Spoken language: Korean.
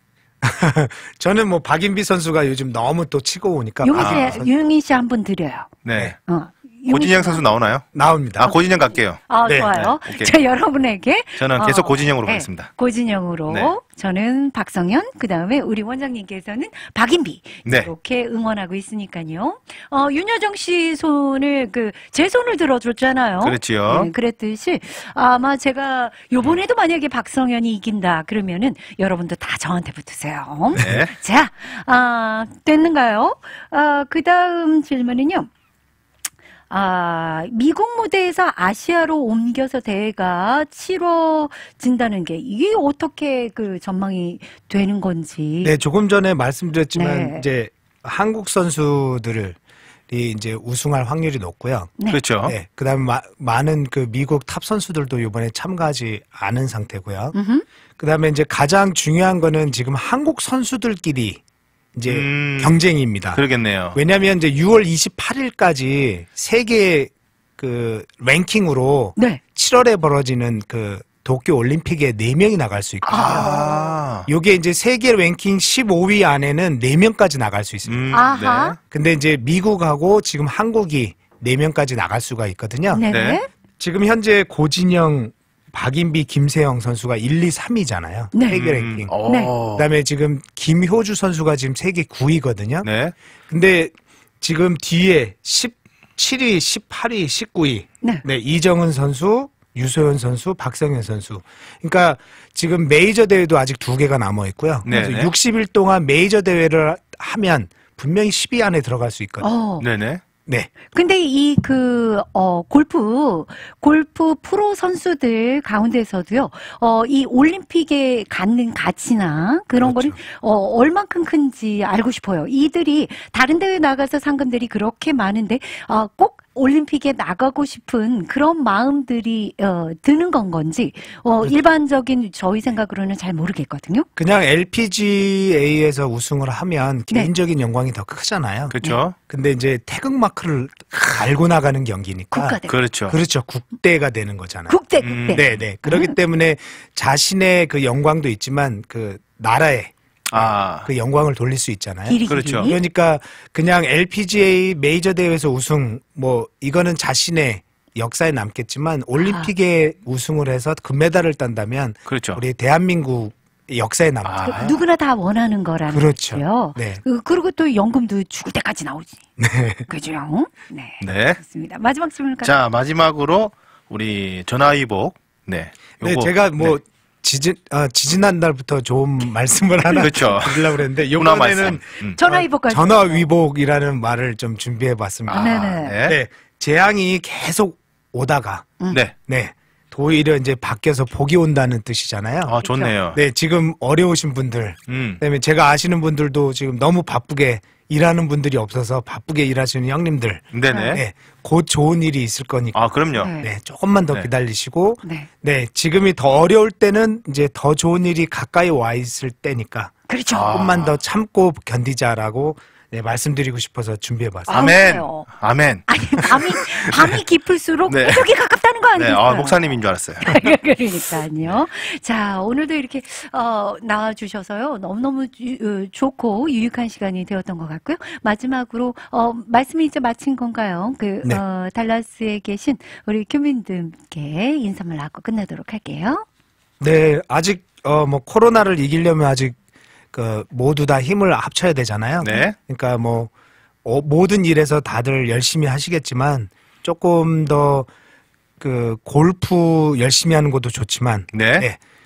저는 뭐 박인비 선수가 요즘 너무 또 치고 오니까 용희 박인비 씨, 선수 용희 씨한 분 드려요. 네. 어. 고진영 선수 나오나요? 나옵니다. 아, 고진영 갈게요. 아, 네, 좋아요. 네. 자, 여러분에게. 저는 계속 어, 고진영으로 네, 가겠습니다. 고진영으로. 네. 저는 박성현, 그 다음에 우리 원장님께서는 박인비. 네. 이렇게 응원하고 있으니까요. 어, 윤여정 씨 손을, 그, 제 손을 들어줬잖아요. 그렇지요. 네, 그랬듯이 아마 제가 요번에도 만약에 박성현이 이긴다 그러면은 여러분도 다 저한테 붙으세요. 네. 자, 아, 됐는가요? 아, 그 다음 질문은요. 아, 미국 무대에서 아시아로 옮겨서 대회가 치러진다는 게 이게 어떻게 그 전망이 되는 건지. 네, 조금 전에 말씀드렸지만 네. 이제 한국 선수들이 이제 우승할 확률이 높고요. 네. 그렇죠. 네, 그다음에 많은 그 미국 탑 선수들도 이번에 참가하지 않은 상태고요. 음흠. 그다음에 이제 가장 중요한 거는 지금 한국 선수들끼리 이제 음. 경쟁입니다. 그러겠네요. 왜냐하면 이제 6월 28일까지 세계 그 랭킹으로 네. 7월에 벌어지는 그 도쿄 올림픽에 4명이 나갈 수 있거든요. 아. 요게 이제 세계 랭킹 15위 안에는 4명까지 나갈 수 있습니다. 음, 아하. 근데 이제 미국하고 지금 한국이 4명까지 나갈 수가 있거든요. 네. 네. 지금 현재 고진영, 박인비, 김세영 선수가 1, 2, 3위잖아요. 네. 세계 음, 랭킹. 어. 네. 그다음에 지금 김효주 선수가 지금 세계 9위거든요. 네. 근데 지금 뒤에 17위, 18위, 19위. 네. 네, 이정은 선수, 유소연 선수, 박성현 선수. 그러니까 지금 메이저 대회도 아직 두 개가 남아 있고요. 네네. 그래서 60일 동안 메이저 대회를 하면 분명히 10위 안에 들어갈 수 있거든요. 어. 네네. 네. 근데 이 그, 어, 골프, 골프 프로 선수들 가운데서도요, 어, 이 올림픽에 갖는 가치나 그런 그렇죠. 거를, 어, 얼만큼 큰지 알고 싶어요. 이들이 다른 대회 나가서 상금들이 그렇게 많은데, 어, 꼭 올림픽에 나가고 싶은 그런 마음들이, 어, 드는 건 건지, 어, 그렇죠. 일반적인 저희 생각으로는 잘 모르겠거든요. 그냥 LPGA에서 우승을 하면 네. 개인적인 영광이 더 크잖아요. 그렇죠. 근데 이제 태극 마크를 달고 나가는 경기니까 국가대. 그렇죠. 그렇죠. 국대가 되는 거잖아요. 국대, 음, 국대. 네, 네. 그렇기 때문에 자신의 그 영광도 있지만 그 나라에 아. 그 영광을 돌릴 수 있잖아요. 길이, 그렇죠. 그러니까 그냥 LPGA 메이저 대회에서 우승 뭐 이거는 자신의 역사에 남겠지만 올림픽에 우승을 해서 금메달을 딴다면 그렇죠. 우리 대한민국 역사에 그 남잖아요. 누구나 다 원하는 거라는 그렇죠. 거죠. 네. 그- 그리고 또 연금도 죽을 때까지 나오지. 그죠? 네. 네. 좋습니다. 마지막 질문 갈까요? 자, 마지막으로 우리 전화위복. 네. 네, 요거, 제가 뭐 네. 지지 어, 지지난 날부터 좋은 말씀을 하나 그렇죠. 드리려고 그랬는데. 이번에는 음. 전화위복까지. 전화위복이라는 말을 좀 준비해 봤습니다. 아, 네네. 네. 네. 재앙이 계속 오다가 네. 네. 오히려 이제 바뀌어서 복이 온다는 뜻이잖아요. 아, 좋네요. 네, 지금 어려우신 분들, 음. 그다음에 제가 아시는 분들도 지금 너무 바쁘게 일하는 분들이 없어서 바쁘게 일하시는 형님들, 네네. 네, 곧 좋은 일이 있을 거니까, 아, 그럼요. 네. 네, 조금만 더 네. 기다리시고, 네. 네, 지금이 더 어려울 때는 이제 더 좋은 일이 가까이 와 있을 때니까 그렇죠. 아. 조금만 더 참고 견디자라고 네, 말씀드리고 싶어서 준비해봤습니다. 아, 아멘. 그래요. 아멘. 아니, 밤이, 밤이 깊을수록 네. 이렇게 가깝다는 거 네. 아닙니까? 아, 목사님인 줄 알았어요. 그러니까요. 자, 오늘도 이렇게, 어, 나와주셔서요. 너무너무 유- 어, 좋고 유익한 시간이 되었던 것 같고요. 마지막으로, 어, 말씀이 이제 마친 건가요? 그, 네. 어, 달라스에 계신 우리 교민들께 인사말 하고 끝내도록 할게요. 네, 아직 어 뭐 코로나를 이기려면 아직 그 모두 다 힘을 합쳐야 되잖아요. 네. 그러니까 뭐 어, 모든 일에서 다들 열심히 하시겠지만 조금 더 그 골프 열심히 하는 것도 좋지만 네.